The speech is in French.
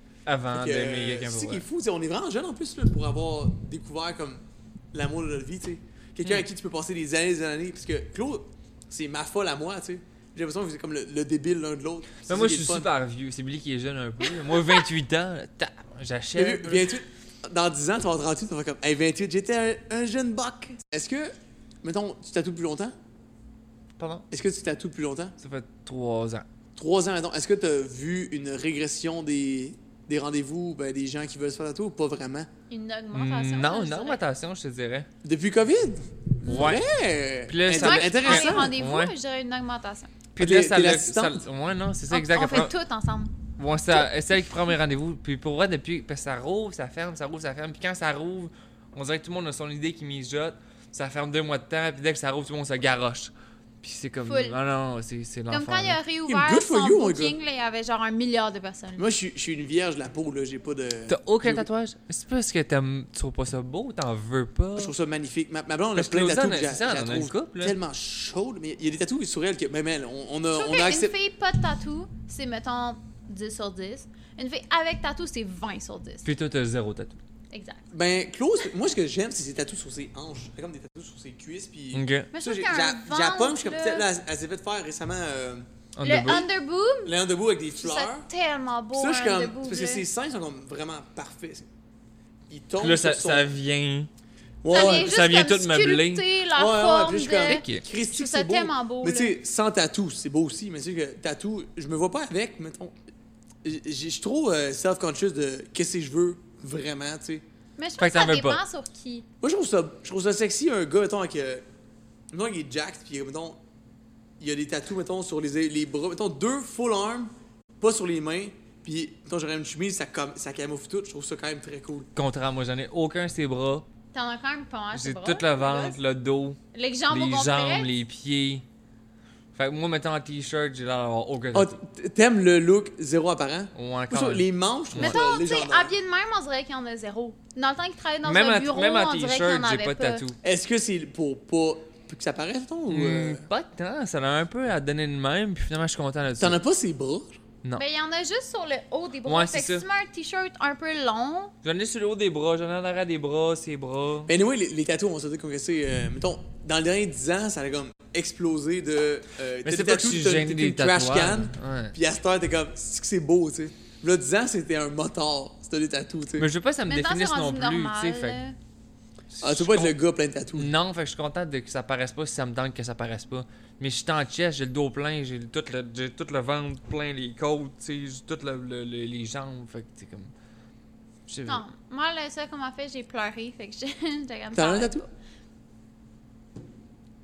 Avant Fait que, d'aimer euh, quelqu'un C'est ça pour qui est vrai. fou, tu sais. On est vraiment jeune en plus là, pour avoir découvert comme l'amour de notre vie, tu sais. Quelqu'un Hmm. à qui tu peux passer des années et des années. Parce que Claude, c'est ma folle à moi, tu sais. J'ai l'impression que vous êtes comme le, le débile l'un de l'autre. C'est Mais Ben, moi, ça je qui est suis le fun. super vieux. C'est Billy qui est jeune un peu. Moi, 28 ans, tap, T'as vu, j'achète. 28, dans 10 ans, tu vas avoir 38, tu vas faire comme, hey, 28, j'étais un, un jeune buck. Est-ce que, mettons, tu tatoues plus longtemps? Pardon? Est-ce que tu tatoues depuis longtemps? Ça fait 3 ans. Trois ans, mettons. Est-ce que tu as vu une régression des, des rendez-vous, ben, des gens qui veulent se faire tatouer ou pas vraiment? Une augmentation. Mm, Non, ça, je une dirais. augmentation, je te dirais. Depuis COVID? Ouais. Vrai! Puis là, ça- Moi, Inté- je prends les intéressant. rendez-vous, ouais. je dirais une augmentation. Puis T'es- là, ça t'es l'a- l'assistante? ça- Ouais, non, c'est On, ça, exact. on Après- Ah, fait tout ensemble. Ouais, ça- c'est elle qui prend mes rendez-vous. Puis pour vrai, depuis, parce que ça rouvre, ça ferme, ça rouvre, ça ferme. Puis quand ça rouvre, on dirait que tout le monde a son idée qui mijote. Ça ferme deux mois de temps, puis dès que ça rouvre, tout le monde se garoche. Puis c'est comme. Full. Non, non, c'est c'est l'enfer. Comme quand il là. a réouvert Good for son you, mon booking, là, il y avait genre un milliard de personnes. Moi, je suis- je suis une vierge de la peau, là. J'ai pas de. T'as aucun j'ai- tatouage? C'est parce que t'aimes- tu trouves pas ça beau, t'en veux pas. Je trouve ça magnifique. Ma, ma blonde, elle a Parce que plein de Lausanne, tatouages. c'est ça, on en a une couple, là. tellement chaude. Mais il y a des tatouages sur elle que, même elle, on, on Je a, trouve on a qu'une accepté. fille pas de tatou, c'est mettons 10 sur 10. Une fille avec tatou, c'est 20 sur 10. Puis toi, t'as zéro tatou. Exact. Ben, Claude, moi, ce que j'aime, c'est ses tatouages sur ses hanches. Elle a comme des tatouages sur ses cuisses. Puis. Mais Ok. je Ça, trouve j'ai- qu'il y a j'a- un j'ai la pomme, je ventre, suis comme, là. peut-être, là, elle- elle s'est fait faire récemment. euh, On Le a beau. underboob, Léon debout avec des je trouve ça fleurs. tellement beau. ça, je suis un comme. underboob, Parce que là. ses seins sont comme vraiment parfaits. Ils tombent. Puis là, ça, sur son- ça vient. Ouais, Ça ouais. vient juste ça vient comme tout meubler. sculpter la Ouais, ouais, forme puis je suis comme, de... Ok. Christy, Je trouve c'est ça beau. tellement beau, Mais là. tu sais, sans tatou, c'est beau aussi. Mais tu sais que tatou, je me vois pas avec, mettons. J- Je suis trop euh, self-conscious de qu'est-ce que je veux vraiment, tu sais. Mais je Fait pense que que t'en ça veux pas. dépend sur qui. Moi, je trouve ça, je trouve ça sexy, un gars, mettons, avec. Euh, mettons, il est jacked, puis euh, mettons, il y a des tatous, mettons, sur les, les bras. Mettons, deux full arms, pas sur les mains. Puis, mettons, j'aurais une chemise, ça, cam- ça camoufle tout. Je trouve ça quand même très cool. Contrairement, moi, j'en ai aucun, ses bras. T'en as quand même pas mal. J'ai Ah, c'est tout vrai, le je pense. ventre, le dos. Les jambes au les complet. jambes, les pieds. Fait que moi, mettant un t-shirt, j'ai l'air d'avoir aucun. Oh, Ah, t- t'aimes le look zéro apparent? Ouais, Moi, quand ça, même. les manches, euh, je trouve Mettons, ça tu sais, légendaire. habillé de même, on dirait qu'il y en a zéro. Dans le temps qu'il travaillait dans Même un en- bureau, même en on dirait qu'il y en t-shirt, j'ai avait pas de tatou. Est-ce que c'est pour pas pour que ça paraisse, mettons? Ou, euh, Hmm, Pas tant, ça l'a un peu à donner de même, puis finalement je suis content de ça. T'en as pas ses bras? Non. Ben, il y en a juste sur le haut des bras. Ouais, fait c'est que si tu ça. mets un t-shirt un peu long, J'en ai sur le haut des bras, j'en ai en arrière des bras, ses bras. Mais anyway, les, les tatous, on s'est dit qu'on restait, euh, mettons, dans les derniers 10 ans, ça a comme explosé de. Euh, Mais c'est pas que je suis gêné des trash tatouages. can, Ouais. puis à cette heure, t'es comme, c'est que c'est beau, tu sais. Là, 10 ans, c'était un motard, c'était des tatous, tu Mais sais. je veux pas que ça me maintenant c'est définisse non rendu plus, tu sais. normal. fait que- là. Ah, tu je veux pas être con- le gars plein de tatous. Non, fait que je suis content de que ça paraisse pas si ça me tente que ça paraisse pas. Mais je suis en chest, j'ai le dos plein, j'ai le- tout le, j'ai tout le ventre plein, les côtes, tu sais, j'ai tout le, le- le- les jambes. Fait que c'est comme. je sais- Non, moi, le seul qu'on m'a fait, j'ai pleuré. Fait que j'ai j'ai comme T'as un ça. tatou?